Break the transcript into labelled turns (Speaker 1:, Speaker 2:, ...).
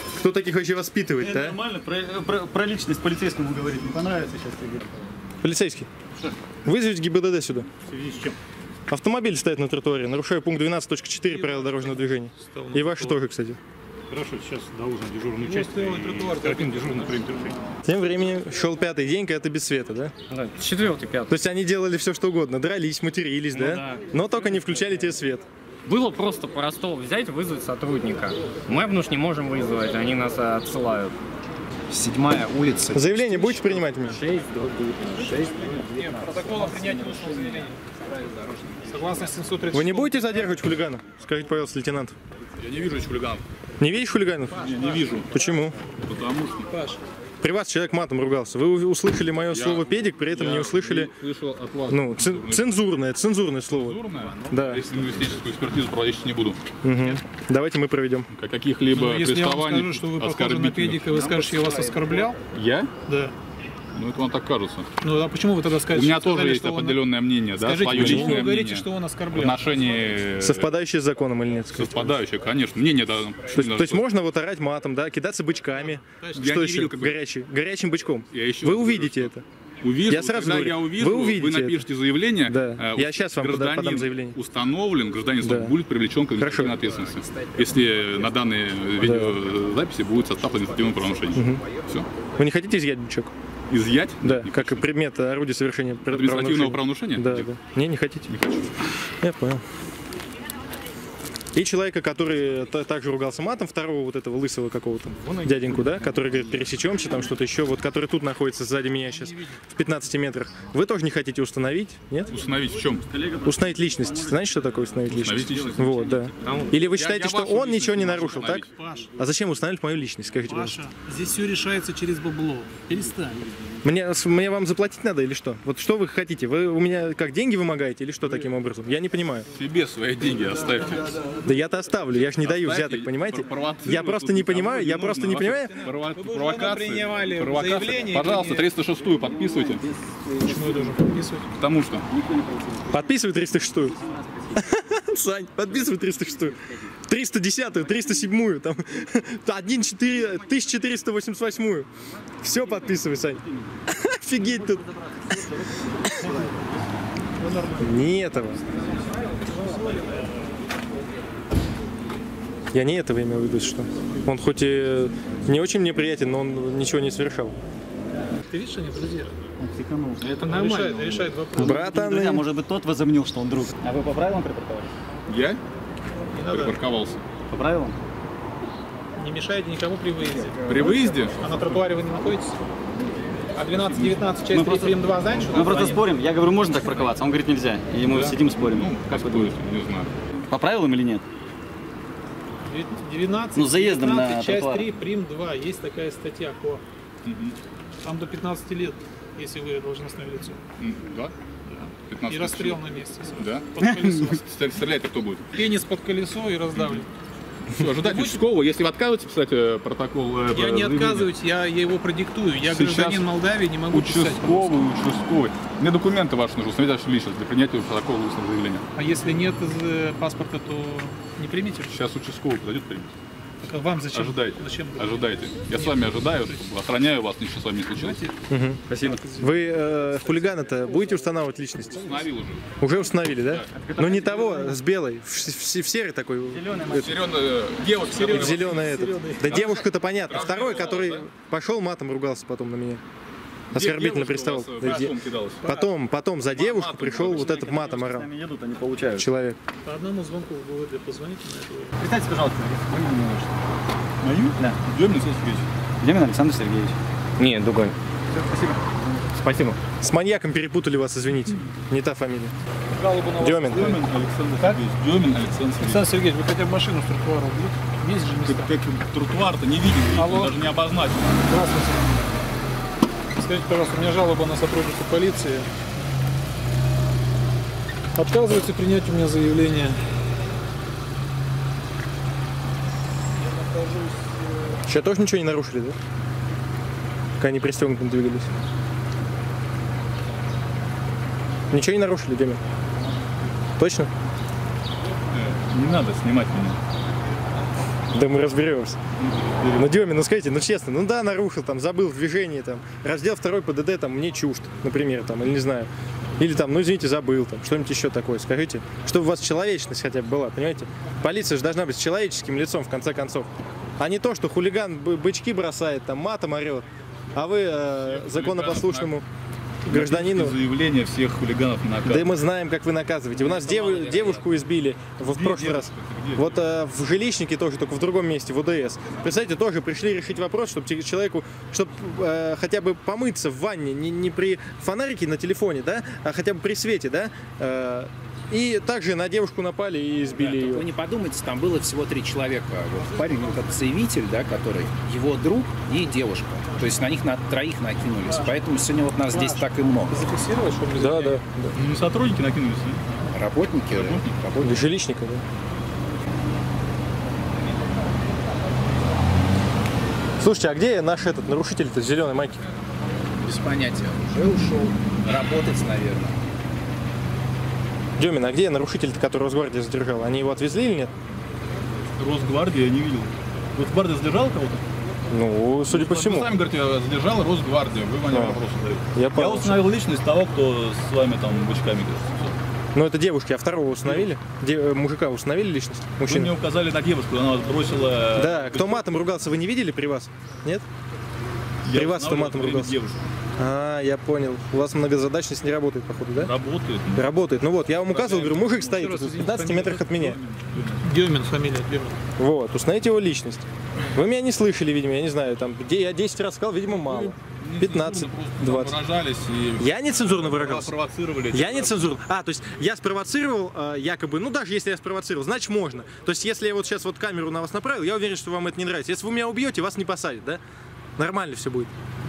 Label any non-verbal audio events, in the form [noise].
Speaker 1: Кто таких вообще воспитывает,
Speaker 2: Это
Speaker 1: да?
Speaker 2: нормально, про, про- про личность полицейскому говорить не понравится сейчас тебе.
Speaker 1: Полицейский. Вызовите ГИБДД сюда.
Speaker 3: В связи с чем?
Speaker 1: Автомобиль стоит на тротуаре, нарушая пункт 12.4 правил дорожного движения. И ваши тоже, кстати.
Speaker 3: Хорошо, сейчас должен дежурную часть. тротуар, картин дежурный принтер.
Speaker 1: Тем временем шел пятый день, когда ты без света, да?
Speaker 4: Да, четвертый, пятый.
Speaker 1: То есть они делали все, что угодно, дрались, матерились,
Speaker 4: Ну
Speaker 1: да?
Speaker 4: да.
Speaker 1: Но только не включали тебе свет.
Speaker 4: Было просто простого взять, вызвать сотрудника. Мы, что не можем вызвать, они нас отсылают.
Speaker 5: Седьмая улица.
Speaker 1: Заявление будете принимать мне?
Speaker 4: 6 до 6
Speaker 3: Протокол о принятии устного заявления. Согласно 730.
Speaker 1: Вы не будете задерживать хулигана? Скажите, пожалуйста, лейтенант.
Speaker 6: Я не вижу хулиганов.
Speaker 1: Не видишь хулиганов?
Speaker 6: Я не вижу.
Speaker 1: Почему?
Speaker 6: Потому что
Speaker 1: При вас человек матом ругался. Вы услышали мое слово педик, при этом
Speaker 6: я
Speaker 1: не услышали
Speaker 6: слышал от вас.
Speaker 1: ну, цен- цензурное, цензурное слово.
Speaker 6: Цензурное?
Speaker 1: Да.
Speaker 6: Если лингвистическую экспертизу проводить не буду.
Speaker 1: Мгм. Давайте мы проведем.
Speaker 6: Как- Каких-либо
Speaker 3: Ну, если я вам скажу, что вы похожи на педика, вы скажете, я вас оскорблял?
Speaker 6: Я?
Speaker 3: Да.
Speaker 6: Ну, это вам так кажется.
Speaker 3: Ну, а почему вы тогда
Speaker 6: У
Speaker 3: скажете?
Speaker 6: меня
Speaker 3: что
Speaker 6: тоже
Speaker 3: сказали,
Speaker 6: есть
Speaker 3: что он-
Speaker 6: определенное мнение, да,
Speaker 3: Скажите,
Speaker 6: свое
Speaker 3: почему
Speaker 6: личное
Speaker 3: вы говорите,
Speaker 6: мнение.
Speaker 3: что он
Speaker 6: В
Speaker 3: оскорблял?
Speaker 6: отношении...
Speaker 1: Совпадающее с законом или нет? скажите?
Speaker 6: Совпадающее, конечно. Мнение, да.
Speaker 1: То есть, то есть можно вот орать матом, да, кидаться бычками.
Speaker 6: Я
Speaker 1: Что еще?
Speaker 6: видел, как
Speaker 1: Горячий, горячим бычком.
Speaker 6: Я еще
Speaker 1: Вы увидите это.
Speaker 6: Увижу,
Speaker 1: Я сразу
Speaker 6: когда
Speaker 1: говорю,
Speaker 6: я увижу,
Speaker 1: вы увидите это.
Speaker 6: напишите заявление.
Speaker 1: Да.
Speaker 6: э,
Speaker 1: Я щас вам
Speaker 6: гражданин
Speaker 1: подам заявление.
Speaker 6: Установлен, гражданин
Speaker 1: Да.
Speaker 6: будет привлечен к административной ответственности. Если на данной видеозаписи будет составлено административное правонарушение. Все.
Speaker 1: Вы не хотите изъять бычок?
Speaker 6: Изъять?
Speaker 1: Да, как и предмет орудия совершения
Speaker 6: Административного правонарушения?
Speaker 1: Да, да. Не, не хотите?
Speaker 6: Не хочу.
Speaker 1: Я понял. И человека, который та- также ругался матом, второго вот этого лысого какого-то дяденьку, да, который говорит, пересечемся, там что-то еще, вот который тут находится сзади меня сейчас, в 15 метрах. Вы тоже не хотите установить, нет?
Speaker 6: Установить в чем?
Speaker 1: Установить личность. Знаете, что такое установить
Speaker 6: Установить
Speaker 1: личность?
Speaker 6: личность.
Speaker 1: Вот, да. Или вы
Speaker 6: Я-
Speaker 1: считаете,
Speaker 6: я
Speaker 1: что
Speaker 6: вашу
Speaker 1: он ничего не нарушил, так?
Speaker 3: Паш,
Speaker 1: А зачем устанавливать мою личность, скажите, пожалуйста?
Speaker 3: Паша, здесь все решается через бабло. Перестань.
Speaker 1: Мне, мне вам заплатить надо или что? Вот что вы хотите? Вы у меня как деньги вымогаете или что таким образом? Я не понимаю.
Speaker 6: Себе свои деньги оставьте.
Speaker 1: Да я-то оставлю, я ж не даю взяток, понимаете? Я просто не
Speaker 6: никого
Speaker 1: понимаю, я просто не понимаю.
Speaker 6: Провокации. Пожалуйста,
Speaker 3: приняли.
Speaker 6: 306 подписывайте.
Speaker 3: Почему я должен подписывать?
Speaker 6: Потому что
Speaker 1: Подписывай 306 [laughs] Сань, подписывай 306 310 307 там 1, 4, 1488 Все подписывай, Сань. [laughs] Офигеть тут. [laughs] Не этого. Я не этого имел в виду, что он хоть и не очень мне приятен, но он ничего не совершал.
Speaker 3: Ты видишь, они друзья?
Speaker 2: Это
Speaker 3: Решает, решает вопрос.
Speaker 1: Братаны.
Speaker 2: Друзья, может быть, тот возомнил, что он друг. А вы по правилам припарковались?
Speaker 6: Я? Припарковался.
Speaker 2: По правилам?
Speaker 3: Не мешайте никому при выезде.
Speaker 6: При выезде?
Speaker 3: А на тротуаре вы не находитесь? А 12-19, часть 3,
Speaker 2: просто-
Speaker 3: прим 2, знаешь, что
Speaker 2: Мы просто спорим. Я говорю, можно так парковаться? Он говорит, нельзя. И мы сидим спорим. как вы думаете?
Speaker 6: Не знаю.
Speaker 2: По правилам или нет?
Speaker 3: 19,
Speaker 2: Ну, заездом на
Speaker 3: 19, часть
Speaker 2: тротуар.
Speaker 3: 3, прим 2. Есть такая статья КО. Там до 15 лет, если вы должностное лицо.
Speaker 6: Да? 15
Speaker 3: И расстрел на месте.
Speaker 6: Да?
Speaker 3: Под колесо. [laughs]
Speaker 6: Стреля- Стрелять-то кто будет?
Speaker 3: Пенис под колесо и раздавлен.
Speaker 6: Все, ожидайте участкового. Если вы отказываетесь писать э, протокол... э,
Speaker 3: Я не отказываюсь, я его продиктую. Я гражданин Молдавии, не могу писать.
Speaker 6: Участковый, участковый. Мне документы ваши нужны, смотрите личность для принятия протокола устного заявления.
Speaker 3: А если нет э, паспорта, то не примите?
Speaker 6: Сейчас участковый подойдет примет.
Speaker 3: Вам зачем?
Speaker 6: Ожидайте.
Speaker 3: Зачем?
Speaker 6: Ожидайте. Я с вами ожидаю, охраняю вас, ничего с вами не случилось.
Speaker 1: Мгм.
Speaker 6: Спасибо.
Speaker 1: Вы э, хулигана-то будете устанавливать личность?
Speaker 6: Установил уже.
Speaker 1: Уже установили, да? Но не того, с белой, в, в- в серый такой. это,
Speaker 6: Зеленая девушка.
Speaker 1: в зеленый этот. Да девушка-то понятно. Второй, который пошел матом ругался потом на меня. Оскорбительно приставал.
Speaker 6: э?
Speaker 1: Потом, потом за девушку пришел вот этот матом орал.
Speaker 2: едут, они получают.
Speaker 1: Человек.
Speaker 3: По одному звонку в ГУВД позвоните на это.
Speaker 2: Представьте, пожалуйста.
Speaker 6: Мою?
Speaker 2: Да.
Speaker 6: Демин Александр Сергеевич.
Speaker 2: Демин Александр Сергеевич.
Speaker 7: Нет, другой.
Speaker 2: Спасибо.
Speaker 7: Спасибо.
Speaker 1: С маньяком перепутали вас, извините. Не та фамилия. Демин.
Speaker 6: Демин Александр Сергеевич. Демин Александр Сергеевич.
Speaker 3: Александр Сергеевич, вы хотя бы машину с тротуара убьете? Есть же места.
Speaker 6: Как, как тротуар-то не виден, даже не обозначен.
Speaker 3: Здравствуйте. Скажите, пожалуйста, у меня жалоба на сотрудника полиции. Отказывается принять у меня заявление.
Speaker 1: Сейчас тоже ничего не нарушили, да? Пока они пристегнуты двигались. Ничего не нарушили, Демин? Точно?
Speaker 6: Не надо снимать меня.
Speaker 1: Да мы разберемся. Ну, Демин, ну скажите, ну честно, ну да, нарушил, там, забыл в движении, там, раздел второй ПДД, там, мне чужд, например, там, или не знаю. Или там, ну извините, забыл, там, что-нибудь еще такое, скажите. Чтобы у вас человечность хотя бы была, понимаете? Полиция же должна быть с человеческим лицом, в конце концов. А не то, что хулиган бы- бычки бросает, там, матом орет, а вы э, законопослушному гражданину...
Speaker 6: Заявление всех хулиганов на
Speaker 1: Да и мы знаем, как вы наказываете. У нас дев- девушку избили в, в прошлый раз. Вот э, в жилищнике тоже, только в другом месте, в ОДС. Представляете, тоже пришли решить вопрос, чтобы человеку, чтобы хотя бы помыться в ванне, не, не при фонарике на телефоне, да, а хотя бы при свете, да. Э, и также на девушку напали и избили ее.
Speaker 5: Вы не подумайте, там было всего три человека. Вот парень, вот этот заявитель, да, который, его друг и девушка. То есть на них на троих накинулись. Поэтому сегодня вот нас здесь так и много.
Speaker 3: Зафиксировал, что ли?
Speaker 1: Да, да.
Speaker 6: Ну, не сотрудники накинулись,
Speaker 5: Работники.
Speaker 1: Или жилищника, да. Слушайте, а где наш этот нарушитель-то зеленой майки?
Speaker 5: Без понятия. Уже ушел. Работать, наверное.
Speaker 1: Демин, а где нарушитель-то, который Росгвардия задержал? Они его отвезли или нет?
Speaker 6: Росгвардия я не видел. Росгвардия задержала кого-то?
Speaker 1: Ну, судя по
Speaker 6: Вы
Speaker 1: всему.
Speaker 6: сами говорите, задержала Росгвардия. Вы мне
Speaker 1: А.
Speaker 6: задаете.
Speaker 1: Я
Speaker 6: Я установил личность того, кто с вами там бычками говорит.
Speaker 1: Ну, это девушки, а второго установили? Де- э, мужика установили личность?
Speaker 6: Вы мне
Speaker 1: Мужчина?
Speaker 6: указали на девушку, она вас бросила...
Speaker 1: Да, кто матом ругался, вы не видели при вас? Нет?
Speaker 6: Я
Speaker 1: при вас кто матом ругался?
Speaker 6: девушку.
Speaker 1: А, я понял. У вас многозадачность не работает, походу, да?
Speaker 6: Работает.
Speaker 1: Работает. Ну вот, я вам указывал, говорю, мужик стоит в 15 метрах от меня.
Speaker 3: Демин, фамилия Демин.
Speaker 1: Вот, установите его личность. Вы меня не слышали, видимо, я не знаю, там, где я 10 раз сказал, видимо, мало. 15, 20.
Speaker 6: Выражались и...
Speaker 1: Я не цензурно выражался.
Speaker 6: Провоцировали.
Speaker 1: Я не цензурно. А, то есть я спровоцировал, э, якобы, ну даже если я спровоцировал, значит можно. То есть если я вот сейчас вот камеру на вас направил, я уверен, что вам это не нравится. Если вы меня убьете, вас не посадят, да? Нормально все будет.